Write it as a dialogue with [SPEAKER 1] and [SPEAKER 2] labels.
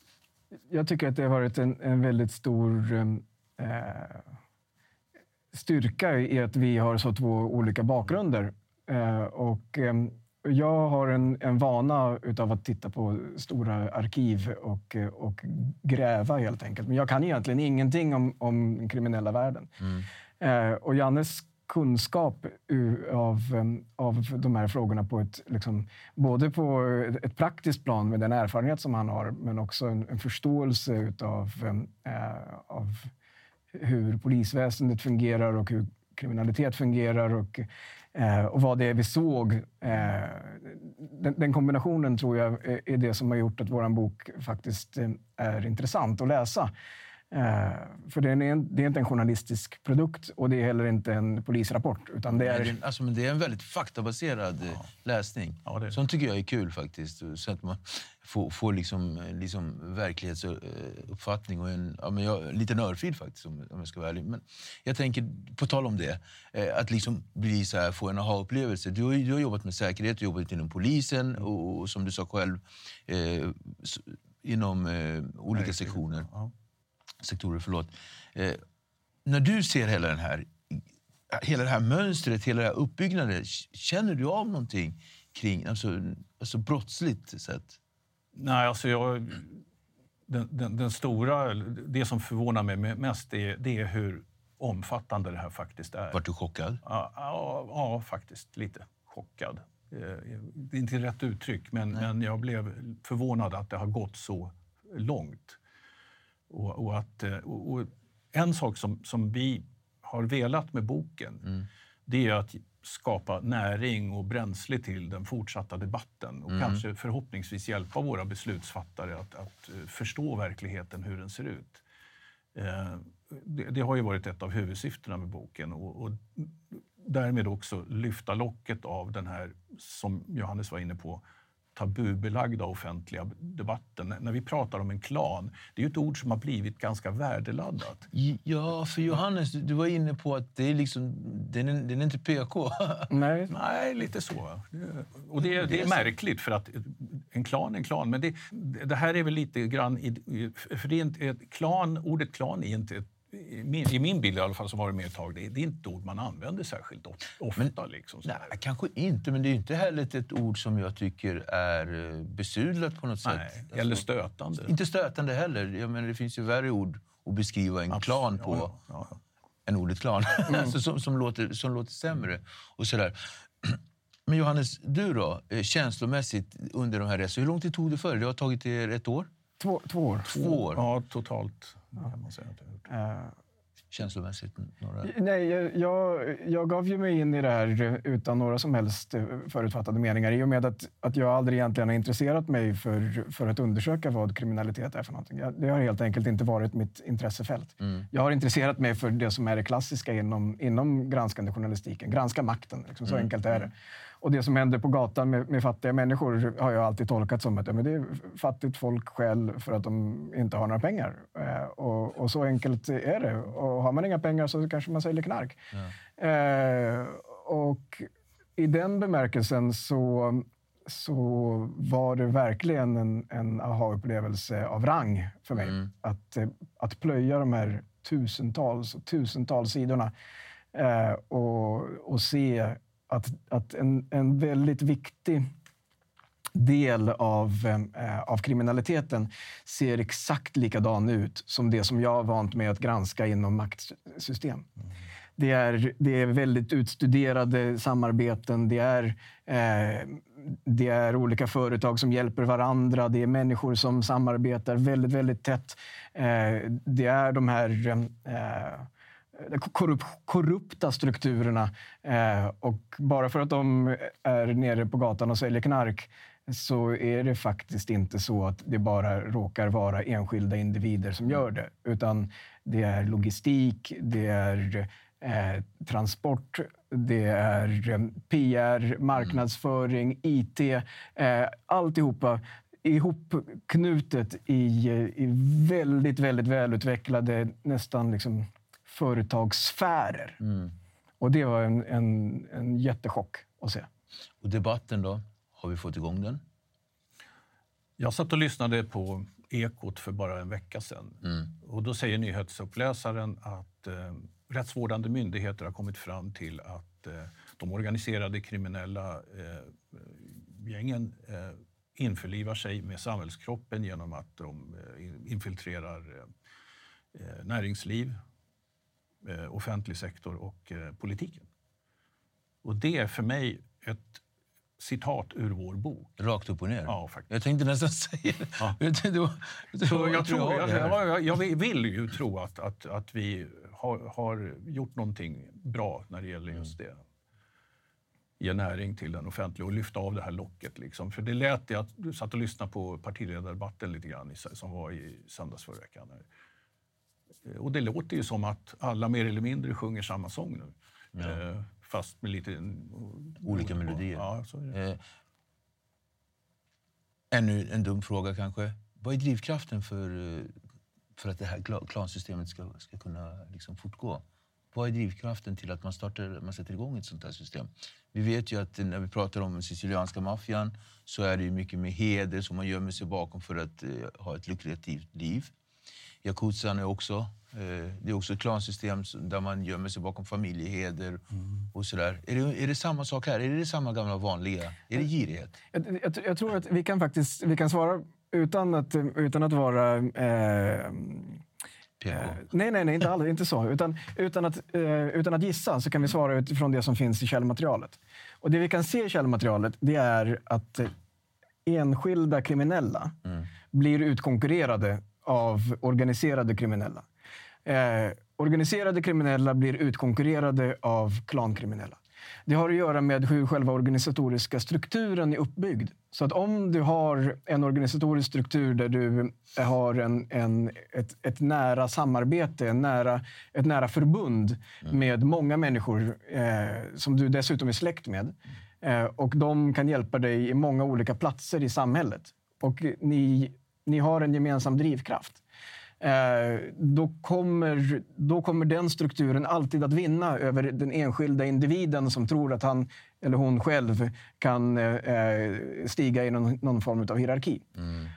[SPEAKER 1] jag tycker att det har varit en, en väldigt stor eh, styrka i att vi har så två olika bakgrunder. Eh, och, eh, jag har en, en vana utav att titta på stora arkiv och, och gräva helt enkelt. Men jag kan egentligen ingenting om, om den kriminella världen. Eh, och Jannes kunskap av, av de här frågorna på ett, liksom, både på ett praktiskt plan med den erfarenhet som han har, men också en, en förståelse utav, eh, av hur polisväsendet fungerar och hur kriminalitet fungerar och, eh, och vad det är vi såg. Eh, den, den kombinationen tror jag är, det som har gjort att vår bok faktiskt eh, är intressant att läsa. Eh, för det är, en, det är inte en journalistisk produkt och det är heller inte en polisrapport. Utan det
[SPEAKER 2] Nej,
[SPEAKER 1] är,
[SPEAKER 2] det, är- alltså, men det är en väldigt faktabaserad eh, läsning.
[SPEAKER 3] Ja, det-
[SPEAKER 2] Sånt tycker jag är kul faktiskt. Så att man får, får liksom, eh, liksom verklighetsuppfattning och en ja, men jag, lite örfil faktiskt om, om jag ska vara ärlig. Men jag tänker, på tal om det, eh, att liksom bli så här, få en aha-upplevelse. Du, har du har jobbat med säkerhet, du har jobbat inom polisen och, och som du sa själv eh, inom eh, olika sektioner.
[SPEAKER 3] Ja.
[SPEAKER 2] Sektorer. Förlåt. Eh, när du ser hela, den här, hela det här mönstret, hela det här uppbyggnaden, känner du av någonting kring alltså, alltså brottsligt sett?
[SPEAKER 3] Nej, alltså jag, den, den, den stora, det som förvånar mig mest är, det är hur omfattande det här faktiskt är.
[SPEAKER 2] Vart du chockad?
[SPEAKER 3] Ja, ja, ja, faktiskt lite chockad. Eh, Det är inte rätt uttryck, men, men jag blev förvånad att det har gått så långt. Och, och att, eh, och, och en sak som, som vi har velat med boken, det är att skapa näring och bränsle till den fortsatta debatten och kanske förhoppningsvis hjälpa våra beslutsfattare att, att eh, förstå verkligheten, hur den ser ut. Eh, Det, det har ju varit ett av huvudsyftena med boken och, och därmed också lyfta locket av den här, som Johannes var inne på, tabubelagda offentliga debatten. När vi pratar om en klan, det är ju ett ord som har blivit ganska värdeladdat.
[SPEAKER 2] Ja, för Johannes, du, var inne på att det är liksom, den, är, den är inte PK.
[SPEAKER 1] nej,
[SPEAKER 3] Nej, lite så. Det- Och det, det är märkligt, för att en klan är en klan. Men det, det här är väl lite grann... För det är inte ett klan, ordet klan är inte... ett- min, I min bild i alla fall, som varit med ett tag, det, det är inte ett ord man använder särskilt of- ofta. liksom, så
[SPEAKER 2] Nej, kanske inte, men det är inte heller ett, ord som jag tycker är eh, besudlat på något
[SPEAKER 3] Nej,
[SPEAKER 2] sätt.
[SPEAKER 3] eller
[SPEAKER 2] Alltså,
[SPEAKER 3] stötande.
[SPEAKER 2] Inte stötande heller. Jag menar, det finns ju värre ord att beskriva en klan på.
[SPEAKER 3] Ja, ja, ja.
[SPEAKER 2] än ordet klan.
[SPEAKER 3] Mm.
[SPEAKER 2] alltså, som, som, låter, som låter sämre. Och sådär. Men Johannes, du då? eh, Känslomässigt under de här resorna. Hur lång tid tog det för dig? Det har tagit er ett år?
[SPEAKER 1] två, två år.
[SPEAKER 2] Två år?
[SPEAKER 3] Ja, totalt kan man säga att jag har gjort.
[SPEAKER 1] Eh,
[SPEAKER 2] Känslomässigt? Några...
[SPEAKER 1] Nej, jag, jag, jag gav ju mig in i det här utan några som helst eh, förutfattade meningar i och med att, att jag aldrig egentligen har intresserat mig för, för att undersöka vad kriminalitet är för någonting. Jag, det har helt enkelt inte varit mitt intressefält. Jag har intresserat mig för det som är det klassiska inom, inom granskande journalistiken. Granska makten, liksom, så enkelt är det. Och det som händer på gatan med, med fattiga människor har jag alltid tolkat som att ja, men det är fattigt folk skäl för att de inte har några pengar. Eh, och, och så enkelt är det. Och har man inga pengar så kanske man säljer knark. Eh, och i den bemärkelsen så, så var det verkligen en, en aha-upplevelse av rang för mig. Att, eh, att plöja de här tusentals och tusentals sidorna eh, och, och se att, att en, en väldigt viktig del av, eh, eh, av kriminaliteten ser exakt likadan ut som det som jag har vant mig att granska inom maktsystem. det är, det är väldigt utstuderade samarbeten. Det är, eh, det är olika företag som hjälper varandra. Det är människor som samarbetar väldigt, väldigt tätt. Eh, det är de här eh, korrup korrupta strukturerna. Eh, och bara för att de är nere på gatan och säljer knark så är det faktiskt inte så att det bara råkar vara enskilda individer som gör det. Utan det är logistik, det är eh, transport, det är eh, PR, marknadsföring, IT. Eh, alltihopa ihopknutet i, i väldigt, väldigt välutvecklade, nästan liksom företagssfärer. Mm. Och det var en, en, en jättechock att se.
[SPEAKER 2] Och debatten då? Har vi fått igång den?
[SPEAKER 3] Jag satt och lyssnade på Ekot för bara en vecka sedan. Mm. Och då säger nyhetsuppläsaren att eh, rättsvårdande myndigheter har kommit fram till att eh, de organiserade kriminella eh, gängen eh, införlivar sig med samhällskroppen genom att de eh, infiltrerar eh, näringsliv, offentlig sektor och politiken. Och det är för mig ett citat ur vår bok.
[SPEAKER 2] Rakt upp och ner?
[SPEAKER 3] Ja, faktiskt.
[SPEAKER 2] Jag tänkte nästan säga det. Ja.
[SPEAKER 3] jag, tror, jag, jag, jag, vill ju tro att, att, att vi har, har gjort någonting bra när det gäller just mm. det. Ge näring till den offentliga och lyfta av det här locket. Liksom. För det lät jag, satt och lyssnade på partiledardebatten lite grann som var i söndags förra veckan. Och det låter ju som att alla mer eller mindre sjunger samma sång nu. Ja. Eh, fast med lite...
[SPEAKER 2] Olika melodier. Ja, så är det. Eh, ännu en dum fråga kanske. Vad är drivkraften för, eh, för att det här klansystemet ska, ska kunna liksom fortgå? Vad är drivkraften till att man, startar, man sätter igång ett sånt här system? Vi vet ju att när vi pratar om den sicilianska maffian så är det mycket med heder som man gömmer sig bakom för att eh, ha ett lukrativt liv. Yakuzan är också Eh, det är också ett klansystem där man gömmer sig bakom familjeheder mm. och sådär. Är det, är det samma sak här? Är det samma gamla vanliga? Är det girighet?
[SPEAKER 1] Jag, jag, jag tror att vi kan faktiskt vi kan svara utan att, utan att vara... Eh,
[SPEAKER 2] Eh,
[SPEAKER 1] nej, nej, nej, inte alls. Inte så. Utan, utan, att, eh, utan att gissa så kan vi svara utifrån det som finns i källmaterialet. Och det vi kan se i källmaterialet det är att enskilda kriminella mm. blir utkonkurrerade av organiserade kriminella. Eh, organiserade kriminella blir utkonkurrerade av klankriminella. Det har att göra med hur själva organisatoriska strukturen är uppbyggd. Så att om du har en organisatorisk struktur där du har en, en, ett, ett nära samarbete, en nära, ett nära förbund mm. med många människor eh, som du dessutom är släkt med. Eh, och de kan hjälpa dig i många olika platser i samhället. Och ni, ni har en gemensam drivkraft. Eh, då, kommer, då kommer den strukturen alltid att vinna över den enskilda individen som tror att han eller hon själv kan eh, stiga i någon, någon form av hierarki. Mm.